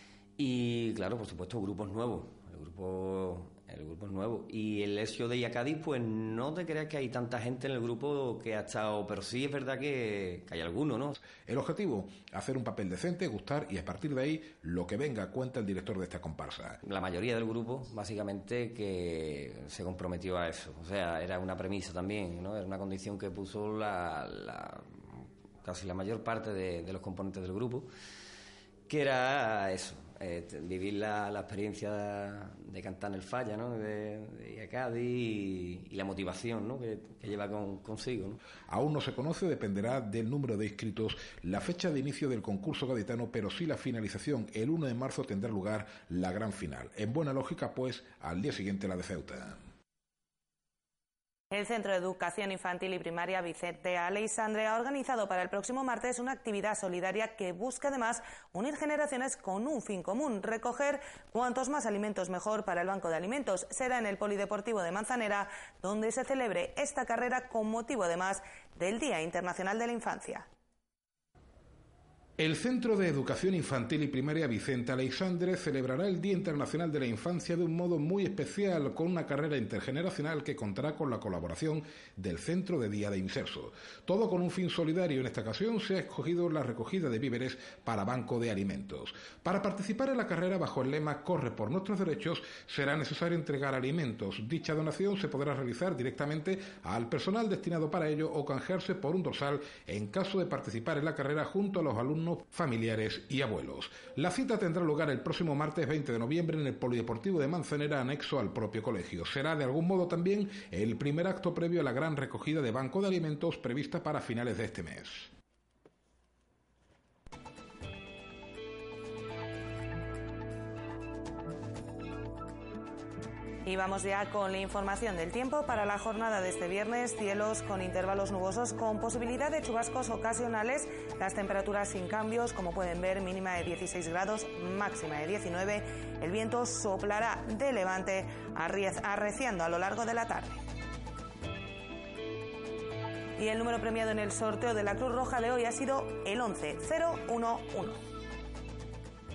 y claro, por supuesto, grupos nuevos. El grupo el grupo es nuevo. Y el hecho de Yacadí, pues no te creas que hay tanta gente en el grupo que ha estado, pero sí es verdad que, hay alguno, ¿no? El objetivo, hacer un papel decente, gustar y a partir de ahí lo que venga cuenta el director de esta comparsa. La mayoría del grupo, básicamente, que se comprometió a eso. O sea, era una premisa también, ¿no? Era una condición que puso la, casi la mayor parte de los componentes del grupo, que era eso eh, vivir la, experiencia de, cantar el Falla, ¿no? de, de y, la motivación ¿no? que, lleva consigo. Aún no se conoce, dependerá del número de inscritos, la fecha de inicio del concurso gaditano, pero sí la finalización. El 1 de marzo tendrá lugar la gran final. En buena lógica, pues, al día siguiente la de Ceuta. El Centro de Educación Infantil y Primaria Vicente Aleixandre ha organizado para el próximo martes una actividad solidaria que busca además unir generaciones con un fin común, recoger cuantos más alimentos mejor para el Banco de Alimentos. Será en el Polideportivo de Manzanera donde se celebre esta carrera con motivo además del Día Internacional de la Infancia. El Centro de Educación Infantil y Primaria Vicente Aleixandre celebrará el Día Internacional de la Infancia de un modo muy especial con una carrera intergeneracional que contará con la colaboración del Centro de Día de Inserso. Todo con un fin solidario. En esta ocasión se ha escogido la recogida de víveres para Banco de Alimentos. Para participar en la carrera bajo el lema Corre por nuestros derechos será necesario entregar alimentos. Dicha donación se podrá realizar directamente al personal destinado para ello o canjearse por un dorsal en caso de participar en la carrera junto a los alumnos familiares y abuelos. La cita tendrá lugar el próximo martes 20 de noviembre en el Polideportivo de Manzanera, anexo al propio colegio. Será de algún modo también el primer acto previo a la gran recogida de Banco de Alimentos prevista para finales de este mes. Y vamos ya con la información del tiempo para la jornada de este viernes. Cielos con intervalos nubosos con posibilidad de chubascos ocasionales. Las temperaturas sin cambios, como pueden ver, mínima de 16 grados, máxima de 19. El viento soplará de levante, arreciando a lo largo de la tarde. Y el número premiado en el sorteo de la Cruz Roja de hoy ha sido el 11011.